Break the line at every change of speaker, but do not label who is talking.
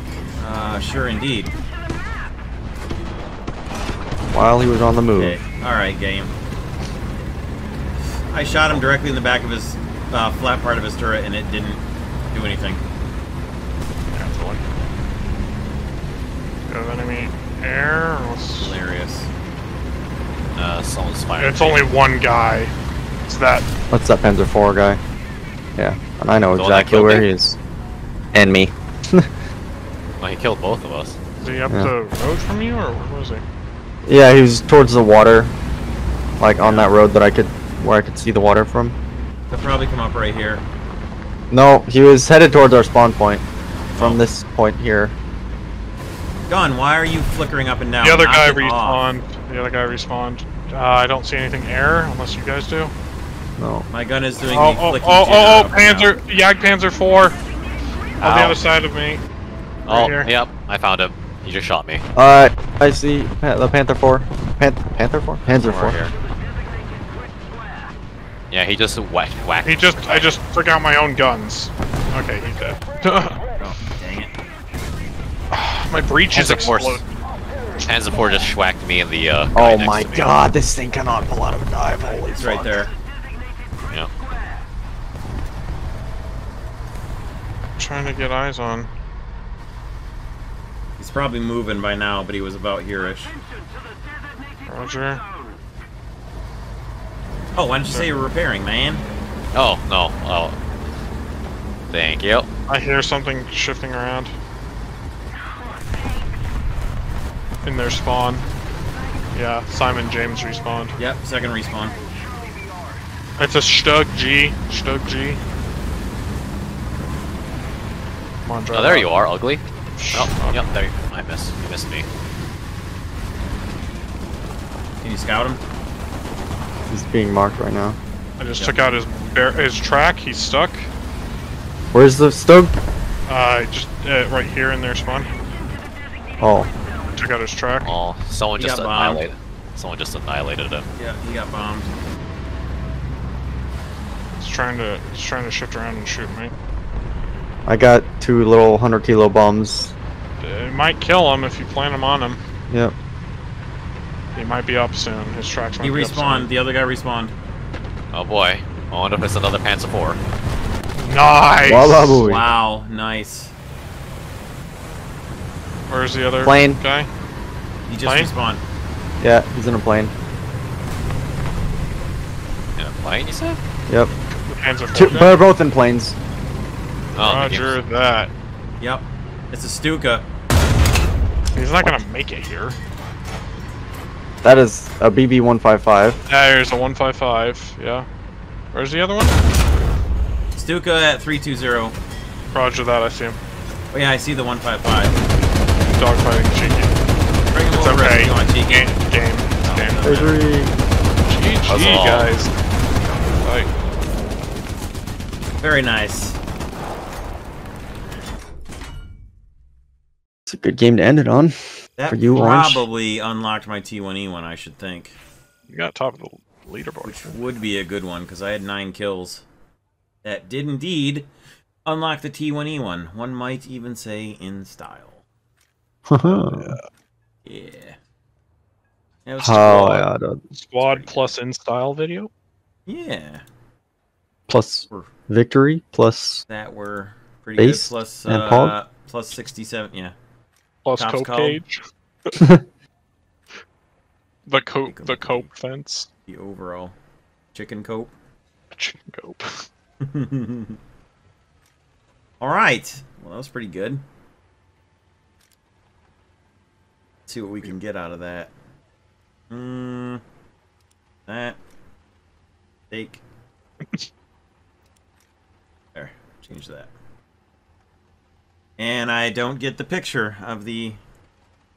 Uh, sure indeed.
While he was on the move.
Okay. All right, game. I shot him directly in the back of his uh, flat part of his turret, and it didn't do anything.
Yeah, it's like. Do enemy air? What's...
Hilarious.
uh, someone's firing.
It's only one guy. It's that.
What's that Panzer IV guy? Yeah, and I know
The
exactly where
me?
he is. And me.
Oh.
Well, he killed both of us.
Is he up
Yeah.
the road from you, or where was he?
Yeah, he was towards the water. Like on that road that I could, where I could see the water from.
They'll probably come up right here.
No, he was headed towards our spawn point. From
Oh.
this point here.
Gun, why are you flickering up and down?
the other
Knock
guy
it off.
respawned. The other guy respawned. Uh, I don't see anything air, unless you guys do.
No.
My gun is doing
Oh,
the
oh,
flicky
oh,
jitter
oh, oh,
up and down.
Panzer, Jagdpanzer 4 on the other side of me.
Oh,
here.
yep, I found him. He just shot me.
Uh, I see the Panther 4. Pan Panther 4? Panzer 4.
here. Yeah, he just whacked, whacked.
He just, I just took out my own guns. Okay, he's dead.
Oh, dang it.
My breach is
Hands of force.
exploded.
Hands of Four just schwacked me in the. Uh,
Oh
next
my
to me.
god, this thing cannot pull out of a dive. Holy
It's right there.
Yeah.
Trying to get eyes on.
He's probably moving by now, but he was about here-ish.
Roger.
Oh, why didn't you say you were repairing, man?
Oh no. Oh. Thank you.
I hear something shifting around. In their spawn. Yeah, Simon James respawned.
Yep, second respawn.
It's a Stug G. Stug G. Come on, oh, drive
Oh, there
up.
you are, ugly. Oh,
up.
yep, there. You, I missed. You missed me.
Can you scout him?
He's being marked right now.
I just took out his bear, his track. He's stuck.
Where's the stove?
Uh, just uh, right here in their spawn.
Oh,
Took out his track.
Oh, someone
He
just
got bombed.
annihilated. Someone just annihilated him.
Yeah, he got bombed.
He's trying to he's trying to shift around and shoot me.
I got two little 100 kilo bombs.
It might kill him if you plant them on him.
Yep.
He might be up soon. His tracks might
He
be up
respawned.
soon.
The other guy respawned.
Oh boy. I wonder if it's another Panzer Four.
Nice.
Walla booey.
Wow, nice.
Where's the other
Plane.
guy?
He just
Plane?
respawned.
Yeah, he's in a plane.
In a plane, you said?
Yep.
The Panzer
Two, they're both in planes.
Oh, the
Roger
game's-
that.
Yep. It's a Stuka.
He's not gonna make it here.
That is a BV-155.
There's a 155. Yeah. Where's the other one?
Stuka at 320.
Roger that. I see him.
Oh yeah, I see the 155.
Dogfighting cheeky.
Bring him
It's
over if
okay.
you want, Cheeky.
Game. Game. It's game.
no.
Victory.
GG,
all.
guys. Like,
Very nice.
It's a good game to end it on.
That
For you, Orange?
probably unlocked my T1E1, I should think.
you got top of the leaderboard.
Which would be a good one, because I had nine kills. That did indeed unlock the T1E1. One might even say in style.
oh,
Yeah. That was
Oh, yeah. the-
Squad plus in style video.
Yeah.
Plus victory, plus
That were pretty
Base
good. Plus,
and
uh, plus 67, yeah.
Plus
Tops
cope
called.
cage. the cope. The cope fence.
The overall chicken cope.
Chicken cope.
All right. Well, that was pretty good. Let's see what we can get out of that. Hmm. That. Take. There. Change that. And I don't get the picture of the